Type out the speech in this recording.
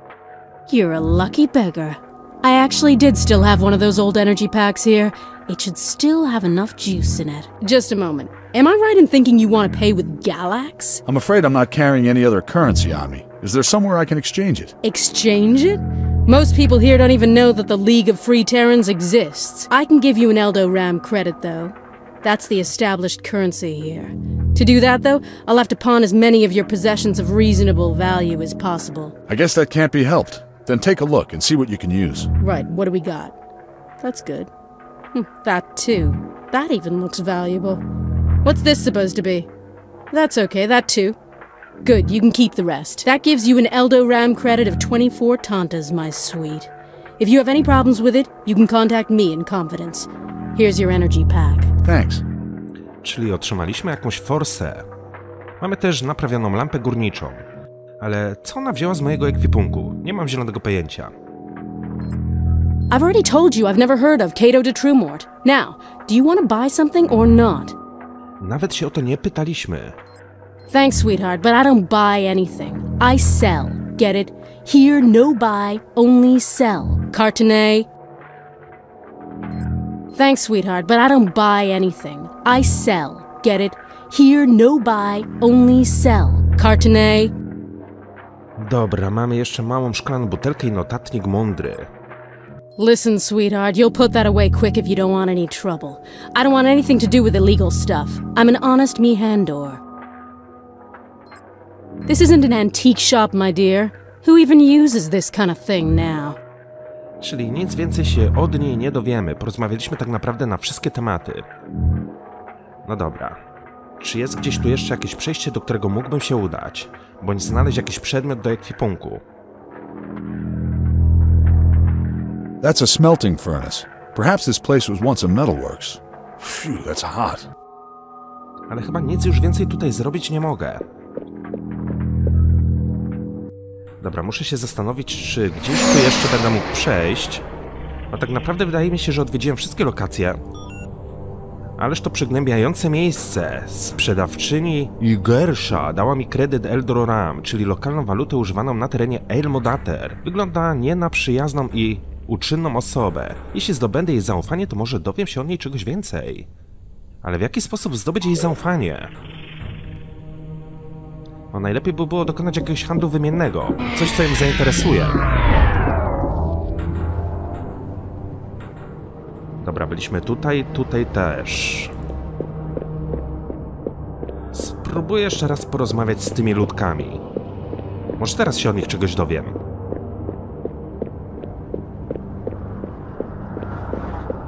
You're a lucky beggar. I actually did still have one of those old energy packs here. It should still have enough juice in it. Just a moment. Am I right in thinking you want to pay with Galax? I'm afraid I'm not carrying any other currency on me. Is there somewhere I can exchange it? Exchange it? Most people here don't even know that the League of Free Terrans exists. I can give you an Eldo Ram credit, though. That's the established currency here. To do that, though, I'll have to pawn as many of your possessions of reasonable value as possible. I guess that can't be helped. Then take a look and see what you can use. Right, what do we got? That's good. Hmm, that too. That even looks valuable. What's this supposed to be? That's okay, that too. Good, you can keep the rest. That gives you an Eldo Ram credit of 24 Tantas, my sweet. If you have any problems with it, you can contact me in confidence. Here's your energy pack. Thanks. Czyli otrzymaliśmy jakąś forsę. Mamy też naprawioną lampę górniczą. Ale co ona wzięła z mojego ekwipunku? Nie mam zielonego pojęcia. I've already told you I've never heard of Cato de Trumort. Now, do you want to buy something or not? Nawet się o to nie pytaliśmy. Thanks, sweetheart, but I don't buy anything. I sell. Get it? Here, no buy, only sell. Cartonet. Thanks, sweetheart, but I don't buy anything. I sell. Get it? Here, no buy, only sell. Cartonet. Dobra, mamy jeszcze małą szklaną butelkę i notatnik mądry. Listen, sweetheart, you'll put that away quick if you don't want any trouble. I don't want anything to do with illegal stuff. I'm an honest Mehandor. This isn't an antique shop, my dear. Who even uses this kind of thing now? Czyli nic więcej się od niej nie dowiemy. Porozmawialiśmy tak naprawdę na wszystkie tematy. No dobra. Czy jest gdzieś tu jeszcze jakieś przejście, do którego mógłbym się udać? Bądź znaleźć jakiś przedmiot do ekwipunku? That's a smelting furnace. Perhaps this place was once a metalworks. Phew, that's hot. Ale chyba nic już więcej tutaj zrobić nie mogę. Dobra, muszę się zastanowić, czy gdzieś tu jeszcze będę mógł przejść. Bo tak naprawdę wydaje mi się, że odwiedziłem wszystkie lokacje. Ależ to przygnębiające miejsce. Sprzedawczyni Igersha dała mi kredyt Eldoram, czyli lokalną walutę używaną na terenie Eilmodater. Wygląda nie na przyjazną i uczynną osobę. Jeśli zdobędę jej zaufanie, to może dowiem się o niej czegoś więcej. Ale w jaki sposób zdobyć jej zaufanie? No najlepiej by było dokonać jakiegoś handlu wymiennego. Coś, co ją zainteresuje. Dobra, byliśmy tutaj, tutaj też. Spróbuję jeszcze raz porozmawiać z tymi ludkami. Może teraz się od nich czegoś dowiem.